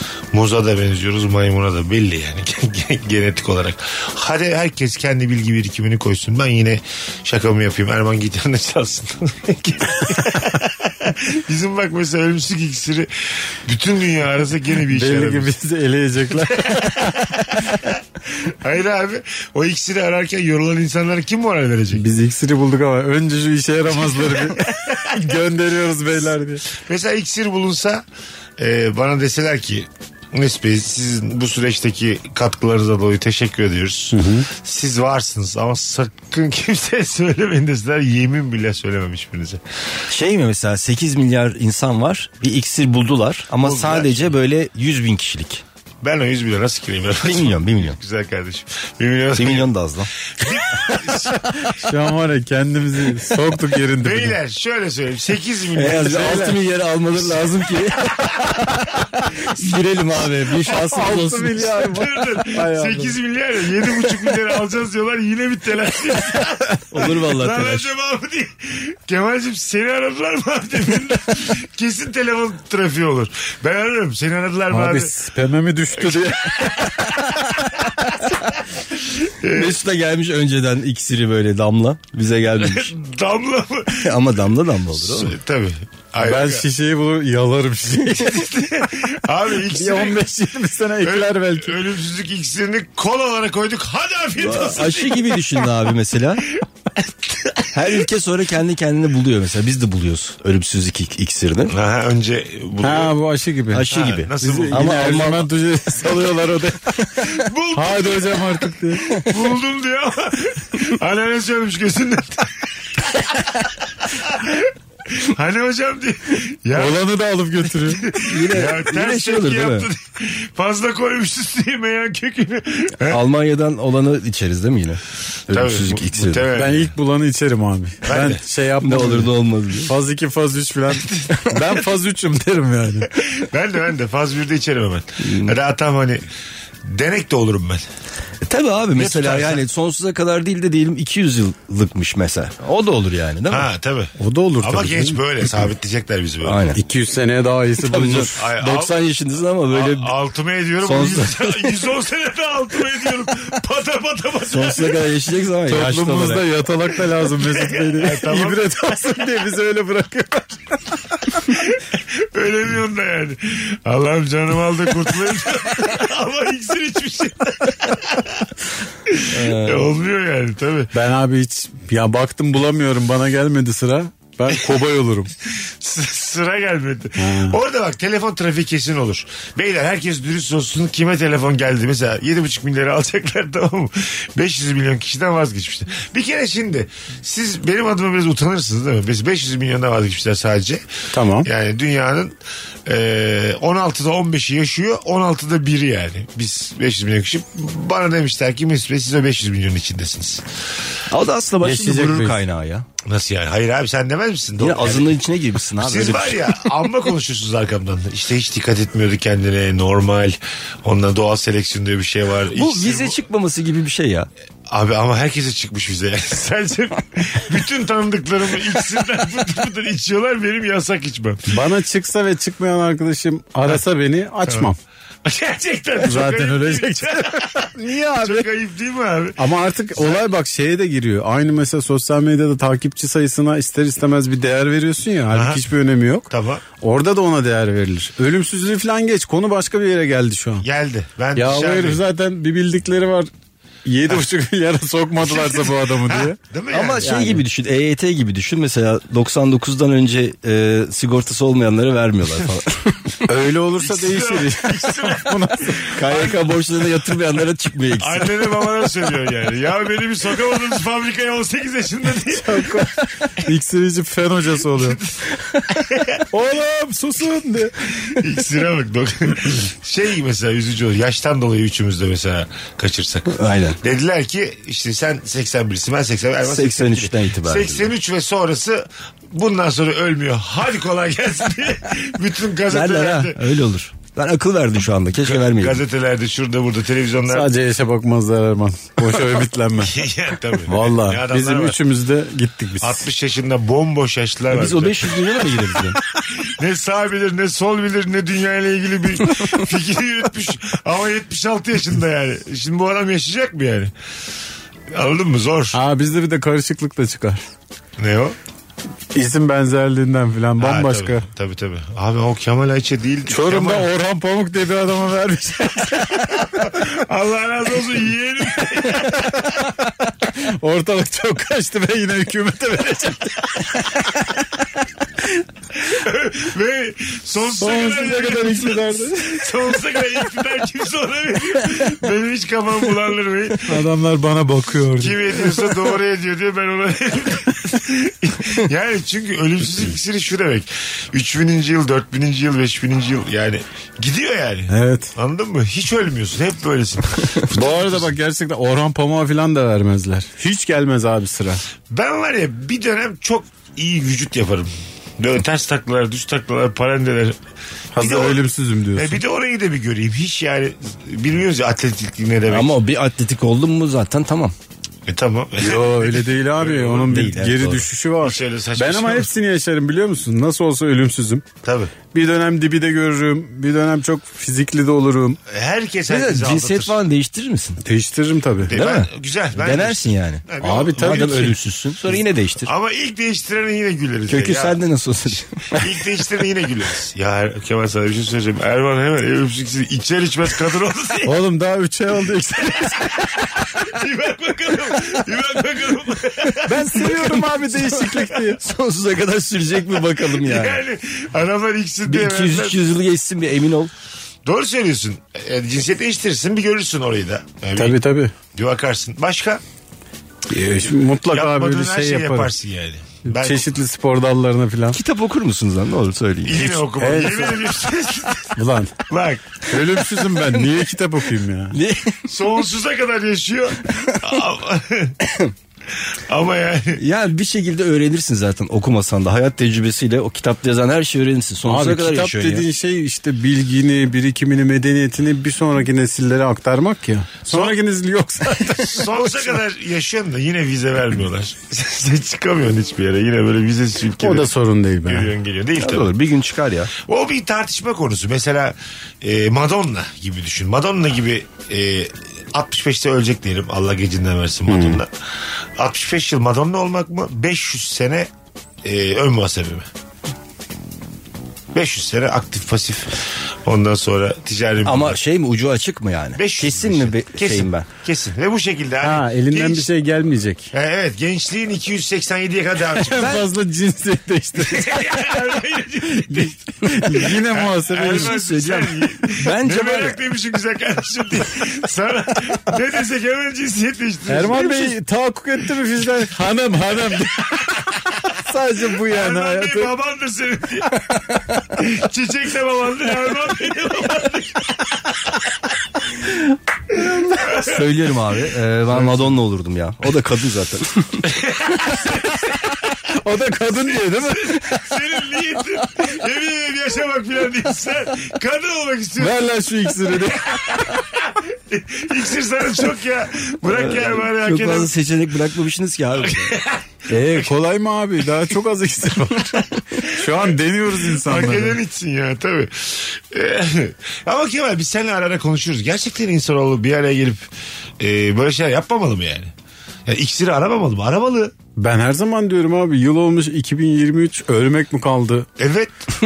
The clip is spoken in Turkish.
muza da benziyoruz maymuna da belli yani genetik olarak. Hadi herkes kendi bilgi birikimini koysun. Ben yine şakamı yapayım. Erman gitarını çalsın. Bizim bak mesela ölümsüzlük iksiri bütün dünya arası gene bir işe Belli yaramıyor. ki bizi eleyecekler. Hayır abi o iksiri ararken yorulan insanlara kim moral verecek? Biz iksiri bulduk ama önce şu işe yaramazları bir gönderiyoruz beyler diye. Mesela iksir bulunsa e, bana deseler ki Mesut Bey sizin bu süreçteki katkılarınıza dolayı teşekkür ediyoruz. Siz varsınız ama sakın kimseye söylemeyin deseler yemin bile söylemem hiçbirinize. Şey mi mesela 8 milyar insan var bir iksir buldular ama Buldular. sadece böyle 100 bin kişilik. Ben o 100 milyona sikileyim. 1 milyon 1 milyon. Güzel kardeşim. 1 milyon. 1 milyon da az lan. Şu an var ya kendimizi soktuk yerinde. Beyler şöyle söyleyeyim. 8 En milyon. az bir 6 milyarı almaları lazım ki. Girelim abi. Bir şansımız olsun. Dur, dur. 8 milyar ya, 7,5 milyar alacağız diyorlar yine bir telaş. Olur vallahi. Lan telaş. acaba abi diye. Kemal'cim seni aradılar mı abi demin? Kesin telefon trafiği olur. Ben ararım seni aradılar mı abi? Abi spam'e mi düştü diye. Mesut'a gelmiş önceden iksiri böyle damla. Bize gelmemiş. Damla mı? Ama damla damla olur oğlum. Tabii. Ay, Ben şişeyi bulur yalarım şişeyi. abi iksiri, 15-20 sene ekler Öl- belki. ölümsüzlük iksirini kol olarak koyduk. Hadi afiyet olsun. Aşı gibi düşün abi mesela. Her ülke sonra kendi kendini buluyor mesela. Biz de buluyoruz ölümsüzlük ik- iksirini. Ha, önce bunu Ha bu aşı gibi. Aşı Ha, gibi. nasıl buldun? Ama Ama Alman Ercüment Hoca salıyorlar o da. Buldum, Hadi hocam artık diye. buldum diyor ama anneanne söylemiş gözünden. hani hocam diye. Ya, Olanı da alıp götürüyor. yine, ya yine ters şey tepki olur değil mi? yaptı. Fazla koymuşsun diye meyan kökünü. Ha, Almanya'dan olanı içeriz değil mi yine? Ölümsüzlük mu- iksiri. muhtemelen. Ben ilk bulanı içerim abi. Ben, şey yapmam. Ne olur ne olmaz diye. Faz 2 faz 3 falan. ben faz 3'üm derim yani. Ben de ben de faz bir de içerim hemen. Hmm. Hadi atam hani denek de olurum ben. Tabii abi mesela tutarsan? yani sonsuza kadar değil de diyelim 200 yıllıkmış mesela. O da olur yani değil mi? Ha tabii. O da olur Ama tabii. genç böyle sabitleyecekler bizi böyle. Aynen. 200 seneye daha iyisi bulunur. Ay, al- 90 yaşındasın ama böyle Al- altıma ediyorum. Sonsuza- 110 senede altıma ediyorum. Pata pata pata. sonsuza kadar yaşayacaksın ama yaşlı Toplumumuzda olarak. yatalak da lazım Mesut Bey diye. tamam. İbret olsun diye bizi öyle bırakıyorlar. Öyle diyorsun da yani. Allah'ım canım aldı kurtulayım. Ama iksir içmiş. Ee. E, Olmuyor yani tabii. Ben abi hiç ya baktım bulamıyorum bana gelmedi sıra. Ben kobay olurum. S- sıra gelmedi. Orada bak telefon trafiği kesin olur. Beyler herkes dürüst olsun kime telefon geldi. Mesela 7,5 milyarı alacaklar tamam mı? 500 milyon kişiden vazgeçmişti. Bir kere şimdi siz benim adıma biraz utanırsınız değil mi? Biz 500 milyondan vazgeçmişler sadece. Tamam. Yani dünyanın e, 16'da 15'i yaşıyor 16'da 1'i yani. Biz 500 milyon kişi. Bana demişler ki Mesut Bey siz o 500 milyonun içindesiniz. O da aslında başında Yaşayacak gurur mıyız? kaynağı ya. Nasıl yani? Hayır abi sen demez misin? Yine Doğru. Yani- azının içine girmişsin abi. Siz Öyle var bir- şey ya amma konuşuyorsunuz arkamdan. İşte hiç dikkat etmiyordu kendine normal. Onunla doğal seleksiyon diye bir şey var. Bu İksir vize çıkmaması gibi bir şey ya. Abi ama herkese çıkmış vize. yani. Sence bütün tanıdıklarımı iksirden pıtır pıtır içiyorlar benim yasak içmem. Bana çıksa ve çıkmayan arkadaşım arasa beni açmam. Gerçekten çok Zaten ayıp ölecek. değil mi? Niye abi? çok ayıp değil mi abi? Ama artık olay bak şeye de giriyor. Aynı mesela sosyal medyada takipçi sayısına ister istemez bir değer veriyorsun ya. Halbuki Aha. hiçbir önemi yok. Tamam. Orada da ona değer verilir. Ölümsüzlüğü falan geç. Konu başka bir yere geldi şu an. Geldi. Ben Ya o dışarıdayım. herif zaten bir bildikleri var. 7,5 milyara sokmadılarsa bu adamı Ha, diye. Değil mi Ama yani? şey gibi düşün EYT gibi düşün mesela 99'dan önce e, sigortası olmayanlara vermiyorlar falan. Öyle olursa değişir. KYK borçlarına yatırmayanlara çıkmıyor ikisi. Annene babana söylüyor yani. Ya beni bir sokamadınız fabrikaya 18 yaşında diye. İksirici fen hocası oluyor. Oğlum susun diye. İksire bak. Dok- şey mesela üzücü olur. Yaştan dolayı üçümüz de mesela kaçırsak. Aynen. Dediler ki işte sen 81'sin ben 80. Erman 83'ten itibaren. 83 ve sonrası bundan sonra ölmüyor. Hadi kolay gelsin diye. Bütün Verler ha gazetelerde. öyle olur. Ben akıl verdim şu anda keşke vermeyeydim. Gazetelerde şurada burada televizyonlarda. Sadece yaşa bakmazlar Erman. Boşa ümitlenme. Ya Tabii. Ne Valla adamlar bizim var. üçümüz de gittik biz. 60 yaşında bomboş yaşlılar E var. Biz o bize. 500 milyona mı gireriz? yani? Ne sağ bilir ne sol bilir ne dünyayla ilgili bir fikir yürütmüş. Ama 76 yaşında yani. Şimdi bu adam yaşayacak mı yani? Anladın mı? Zor. Aa bizde bir de karışıklık da çıkar. Ne o? İsim benzerliğinden filan Ha, bambaşka. Tabii, tabii tabii. Abi o Kemal Ayça değil. Çorum'da Kemal- Orhan Pamuk diye bir adama vermiş. Allah razı olsun yeğenim. Ortalık çok kaçtı ve yine hükümete verecek. Ve sonsuza, Sonsuza kadar iktidarda. sonsuza kadar iktidar kimse ona veriyor. Benim hiç kafam bulanır ve Adamlar bana bakıyor. kim ediyorsa doğru ediyor diye ben ona yani çünkü ölümsüzlük iksiri şu demek. 3000. yıl, 4000. yıl, 5000. yıl yani gidiyor yani. Evet. Anladın mı? Hiç ölmüyorsun. Hep böylesin. Bu arada bak gerçekten Orhan Pamuk'a falan da vermezler. Hiç gelmez abi sıra. Ben var ya bir dönem çok iyi vücut yaparım. Böyle ters taklalar, düz taklalar, parandeler. Bir Hazır de o- ölümsüzüm E diyorsun. bir de orayı da bir göreyim. Hiç yani bilmiyoruz ya atletiklik ne demek. Ama o bir atletik oldun mu zaten tamam. E tamam. Yo öyle değil abi. Onun bir Değil, evet, geri doğru. düşüşü var. Hiç öyle saçma ben şey ama yok. hepsini yaşarım biliyor musun? Nasıl olsa ölümsüzüm. Tabii. Bir dönem dibi de görürüm. Bir dönem çok fizikli de olurum. Herkes Bir de herkesi cinsiyet aldatır. falan değiştirir misin? Değiştiririm tabii. E, Değil ben- mi? Güzel. Ben Denersin yani. Abi, Abi tabii tabii. Madem ki. ölümsüzsün sonra yine değiştir. Ama ilk değiştirene yine güleriz. Kökü ya. sende nasıl olsun? İlk değiştirene yine güleriz. Ya Kemal sana bir şey söyleyeceğim. Erman hemen ev öpsüksüz içer içmez kadın oldu diye. Oğlum daha 3 ay oldu. işte. Bir bak bakalım. Bir bak bakalım. ben seviyorum abi değişiklik diye. Sonsuza kadar sürecek mi bakalım ya. yani adamlar ikisi Bir diye. 200-300 yılı geçsin bir emin ol. Doğru söylüyorsun. E, cinsiyet değiştirirsin bir görürsün orayı da. Yani Tabii tabii. Bir bakarsın. Başka? Ee, şimdi mutlaka Yapmadığın böyle bir her şey, şeyi yaparım. yaparsın yani. Ben Çeşitli spor dallarına falan. Kitap okur musunuz lan ne olur söyleyin. yine okumam. Evet. Yemin ediyorum. Ulan Bak ölümsüzüm ben. Niye kitap okuyayım ya? sonsuza kadar yaşıyor. Ama- Ama yani. Yani bir şekilde öğrenirsin zaten okumasan da. Hayat tecrübesiyle o kitapta yazan her şeyi öğrenirsin. Sonsuza Abi kadar kitap yaşıyorsun ya. dediğin şey işte bilgini, birikimini, medeniyetini bir sonraki nesillere aktarmak ya. Sonraki nesil yoksa. Sonsuza kadar yaşıyorsun da yine vize vermiyorlar. Sen çıkamıyorsun hiçbir yere. Yine böyle vizesiz ülkede. o da sorun değil be. Geliyorsun geliyor. Değil tabii. Olur bir gün çıkar ya. O bir tartışma konusu. Mesela e, Madonna gibi düşün. Madonna gibi e, 65'te ölecek diyelim. Allah gecinden versin Madonna. Hmm. 65 yıl Madonna olmak mı? 500 sene e, ön muhasebe mi? 500 sene aktif pasif. Ondan sonra ticari bir- Ama şey mi ucu açık mı yani? 500 Kesin işte. şey? mi be- şeyim ben? Kesin. Ve bu şekilde. hani Ha elinden genç- bir şey gelmeyecek. E, Evet gençliğin 287'ye kadar devam edecek. En fazla cinsiyet değişti. Yine muhasebe Erman, işi. söyleyeceğim. sen- Bence ne var ya. meraklıymışsın güzel kardeşim diye. Sana ne desek hemen cinsiyet değiştiriyorsun. Erman şey- Bey tahakkuk etti mi bizden? Hanım hanım. Sadece bu yani Erman Bey hayatı. babandır senin diye. Çiçek de babandır Erman Bey de babandır. Söylüyorum abi. Ee, ben Madonna olurdum ya. O da kadın zaten. O da kadın diye değil mi? Senin niyetin yemin ederim yaşamak falan değil. Sen kadın olmak istiyorsun. Ver lan şu iksiri de. İksir sana çok ya. Bırak ya Erman'ı hak Çok edemem. fazla seçenek bırakmamışsınız ki abi. Ee, kolay mı abi? Daha çok az iksir var. Şu an deniyoruz Hak insanları. eden içsin ya tabii. Ee, Ama Kemal biz seninle ara ara konuşuruz. Gerçekten insanoğlu bir araya gelip e, böyle şeyler yapmamalı mı yani? Ya iksiri aramamalı mı? Aramalı. Ben her zaman diyorum abi yıl olmuş 2023 ölmek mi kaldı? Evet.